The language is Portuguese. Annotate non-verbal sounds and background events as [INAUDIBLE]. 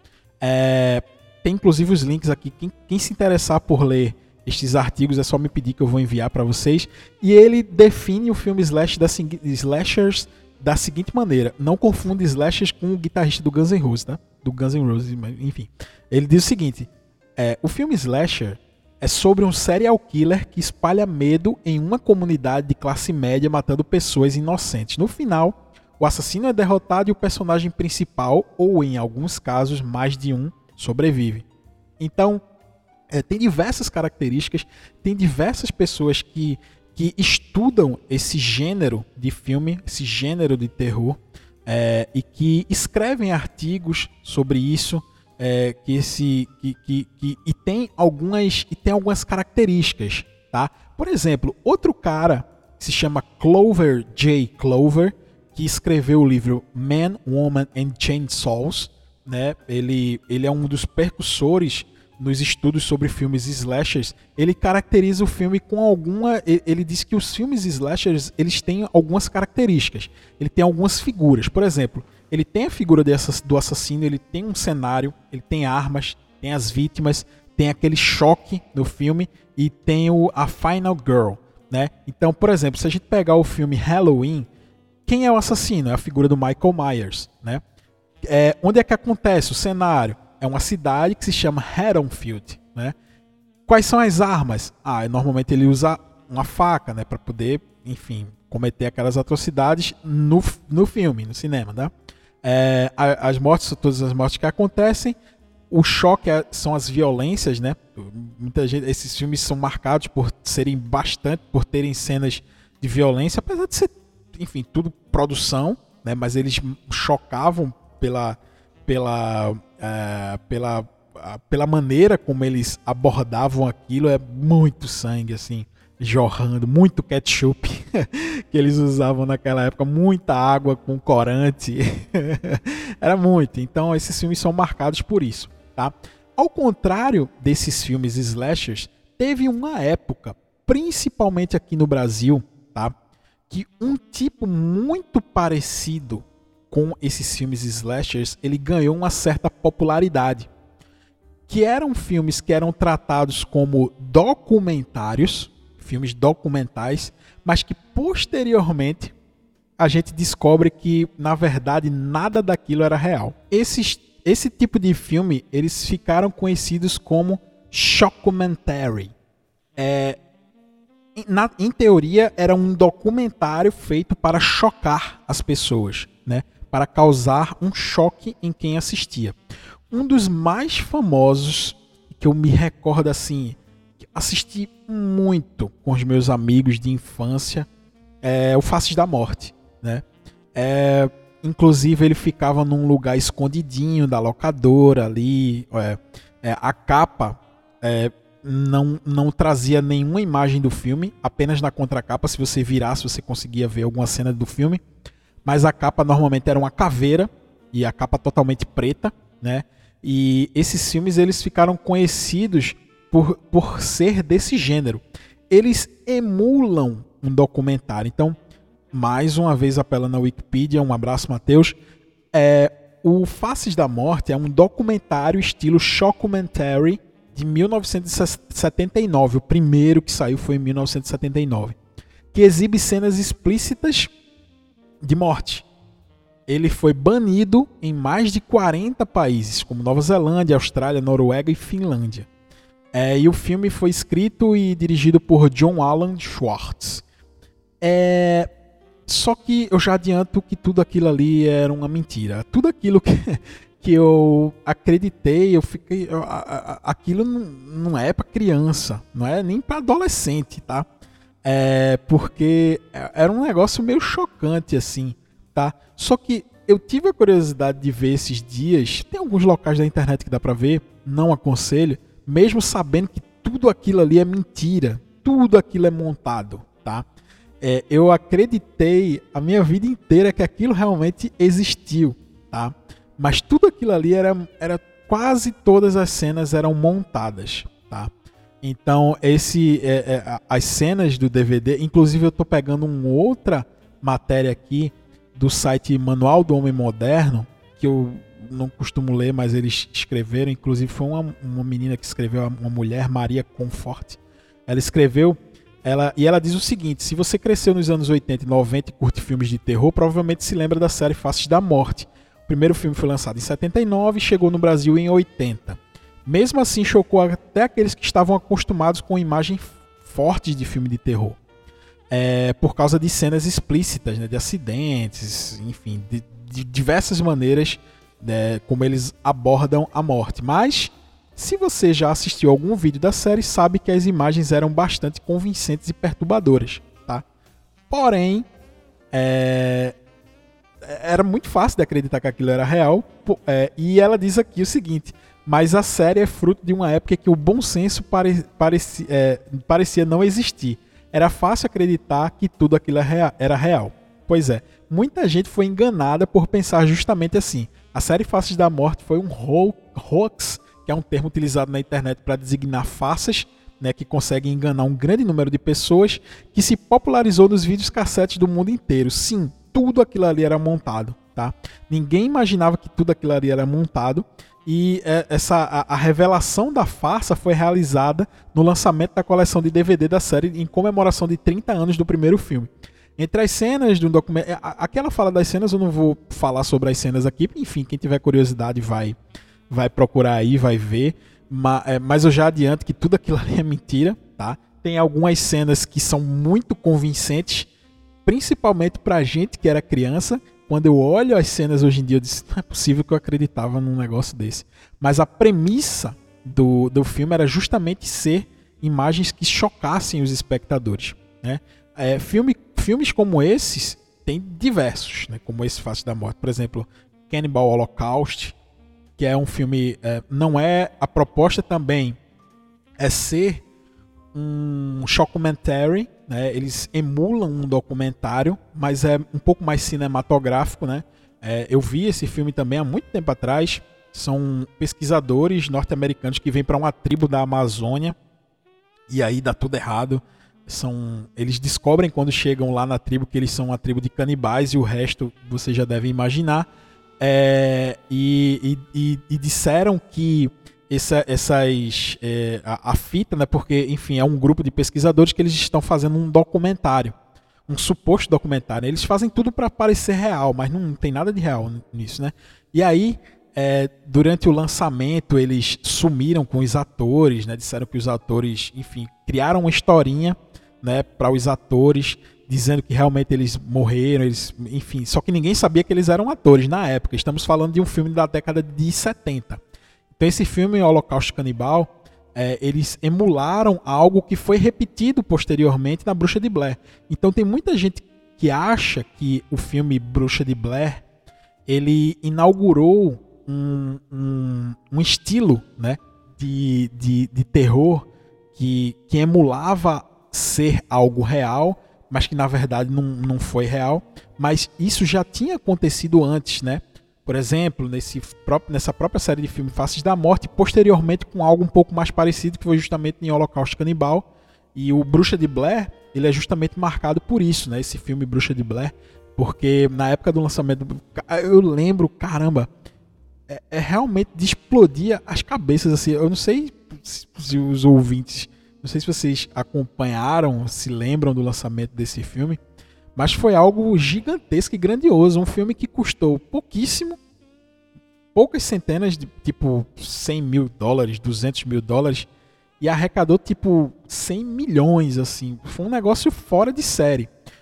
É, tem inclusive os links aqui. Quem, quem se interessar por ler estes artigos é só me pedir que eu vou enviar para vocês. E ele define o filme slash da, slashers da seguinte maneira: não confunda slashers com o guitarrista do Guns N' Roses, tá? Do Guns N' Roses, enfim. Ele diz o seguinte: é, o filme Slasher é sobre um serial killer que espalha medo em uma comunidade de classe média matando pessoas inocentes. No final, o assassino é derrotado e o personagem principal, ou em alguns casos mais de um, sobrevive. Então, é, tem diversas características, tem diversas pessoas que que estudam esse gênero de filme, esse gênero de terror, é, e que escrevem artigos sobre isso, é, que esse, que, que, que, e tem algumas e tem algumas características, tá? Por exemplo, outro cara se chama Clover J. Clover, que escreveu o livro Man, Woman and Chainsaws, né? Ele, ele é um dos percussores nos estudos sobre filmes slashers, ele caracteriza o filme com alguma. Ele diz que os filmes slashers eles têm algumas características. Ele tem algumas figuras. Por exemplo, ele tem a figura do assassino, ele tem um cenário, ele tem armas, tem as vítimas, tem aquele choque no filme e tem o, a Final Girl. Né? Então, por exemplo, se a gente pegar o filme Halloween, quem é o assassino? É a figura do Michael Myers. Né? É, onde é que acontece o cenário? é uma cidade que se chama Haddonfield, né? Quais são as armas? Ah, normalmente ele usa uma faca, né, para poder, enfim, cometer aquelas atrocidades no, no filme, no cinema, né? É, as mortes, todas as mortes que acontecem, o choque é, são as violências, né? Muita gente, esses filmes são marcados por serem bastante, por terem cenas de violência, apesar de ser, enfim, tudo produção, né? Mas eles chocavam pela pela, é, pela, pela maneira como eles abordavam aquilo, é muito sangue, assim, jorrando, muito ketchup [LAUGHS] que eles usavam naquela época, muita água com corante, [LAUGHS] era muito. Então, esses filmes são marcados por isso, tá? Ao contrário desses filmes slashers, teve uma época, principalmente aqui no Brasil, tá? Que um tipo muito parecido com esses filmes slashers, ele ganhou uma certa popularidade. Que eram filmes que eram tratados como documentários, filmes documentais, mas que posteriormente a gente descobre que na verdade nada daquilo era real. Esses, esse tipo de filme eles ficaram conhecidos como shockumentary. É, na, em teoria era um documentário feito para chocar as pessoas, né? Para causar um choque em quem assistia. Um dos mais famosos que eu me recordo assim, assisti muito com os meus amigos de infância, é o Faces da Morte, né? É, inclusive ele ficava num lugar escondidinho da locadora ali, é, é, a capa é, não, não trazia nenhuma imagem do filme, apenas na contracapa, se você virasse você conseguia ver alguma cena do filme mas a capa normalmente era uma caveira e a capa totalmente preta, né? E esses filmes eles ficaram conhecidos por, por ser desse gênero. Eles emulam um documentário. Então, mais uma vez apelando à Wikipedia, um abraço, Matheus. É, o Faces da Morte é um documentário estilo shockumentary de 1979. O primeiro que saiu foi em 1979. Que exibe cenas explícitas de morte. Ele foi banido em mais de 40 países, como Nova Zelândia, Austrália, Noruega e Finlândia. É, e o filme foi escrito e dirigido por John Alan Schwartz. É, só que eu já adianto que tudo aquilo ali era uma mentira. Tudo aquilo que, [LAUGHS] que eu acreditei, eu fiquei. Eu, aquilo não, não é para criança, não é nem para adolescente, tá? É, porque era um negócio meio chocante assim, tá? Só que eu tive a curiosidade de ver esses dias. Tem alguns locais da internet que dá para ver, não aconselho, mesmo sabendo que tudo aquilo ali é mentira, tudo aquilo é montado, tá? É, eu acreditei a minha vida inteira que aquilo realmente existiu, tá? Mas tudo aquilo ali era, era quase todas as cenas eram montadas? Então, esse é, é, as cenas do DVD, inclusive eu estou pegando uma outra matéria aqui do site Manual do Homem Moderno, que eu não costumo ler, mas eles escreveram, inclusive foi uma, uma menina que escreveu, uma mulher, Maria Comfort. Ela escreveu, ela, e ela diz o seguinte: se você cresceu nos anos 80 e 90 e curte filmes de terror, provavelmente se lembra da série Faces da Morte. O primeiro filme foi lançado em 79 e chegou no Brasil em 80. Mesmo assim, chocou até aqueles que estavam acostumados com imagens fortes de filme de terror. É, por causa de cenas explícitas, né, de acidentes, enfim, de, de diversas maneiras né, como eles abordam a morte. Mas, se você já assistiu algum vídeo da série, sabe que as imagens eram bastante convincentes e perturbadoras. Tá? Porém, é, era muito fácil de acreditar que aquilo era real. É, e ela diz aqui o seguinte: mas a série é fruto de uma época que o bom senso pare, parecia, é, parecia não existir. Era fácil acreditar que tudo aquilo era real. Pois é, muita gente foi enganada por pensar justamente assim. A série Faces da Morte foi um hoax que é um termo utilizado na internet para designar farsas, né, que conseguem enganar um grande número de pessoas, que se popularizou nos vídeos cassetes do mundo inteiro. Sim, tudo aquilo ali era montado, tá? Ninguém imaginava que tudo aquilo ali era montado. E é, essa a, a, revelação da farsa foi realizada no lançamento da coleção de DVD da série em comemoração de 30 anos do primeiro filme. Entre as cenas do documento, é, aquela fala das cenas eu não vou falar sobre as cenas aqui, enfim, quem tiver curiosidade vai vai procurar aí, vai ver. Mas, é, mas eu já adianto que tudo aquilo ali é mentira, tá? Tem algumas cenas que são muito convincentes, principalmente pra gente que era criança. Quando eu olho as cenas hoje em dia, eu disse, não é possível que eu acreditava num negócio desse. Mas a premissa do, do filme era justamente ser imagens que chocassem os espectadores. Né? É, filme, filmes como esses tem diversos, né? como esse Face da Morte. Por exemplo, Cannibal Holocaust, que é um filme. É, não é. A proposta também é ser um documentary, né? Eles emulam um documentário, mas é um pouco mais cinematográfico, né? É, eu vi esse filme também há muito tempo atrás. São pesquisadores norte-americanos que vêm para uma tribo da Amazônia e aí dá tudo errado. São, eles descobrem quando chegam lá na tribo que eles são uma tribo de canibais e o resto você já deve imaginar. É, e, e, e, disseram que essa, essas é, a, a, fita, né, porque enfim é um grupo de pesquisadores que eles estão fazendo um documentário, um suposto documentário. Eles fazem tudo para parecer real, mas não tem nada de real nisso, né? E aí é, durante o lançamento eles sumiram com os atores, né? Disseram que os atores, enfim, criaram uma historinha, né, para os atores dizendo que realmente eles morreram, eles, enfim, só que ninguém sabia que eles eram atores na época. Estamos falando de um filme da década de 70. Então esse filme Holocausto Canibal, é, eles emularam algo que foi repetido posteriormente na Bruxa de Blair. Então tem muita gente que acha que o filme Bruxa de Blair ele inaugurou um, um, um estilo né, de, de, de terror que, que emulava ser algo real mas que na verdade não, não foi real. Mas isso já tinha acontecido antes, né? Por exemplo, nesse próprio, nessa própria série de filme Faces da Morte, posteriormente com algo um pouco mais parecido, que foi justamente em Holocausto Canibal. E o Bruxa de Blair, ele é justamente marcado por isso, né? Esse filme Bruxa de Blair. Porque na época do lançamento, eu lembro, caramba, é, é realmente de explodir as cabeças, assim. Eu não sei se, se os ouvintes não sei se vocês acompanharam, se lembram do lançamento desse filme, mas foi algo gigantesco e grandioso. Um filme que custou pouquíssimo, poucas centenas de tipo 100 mil dólares, 200 mil dólares, e arrecadou tipo 100 milhões. assim. Foi um negócio fora de série,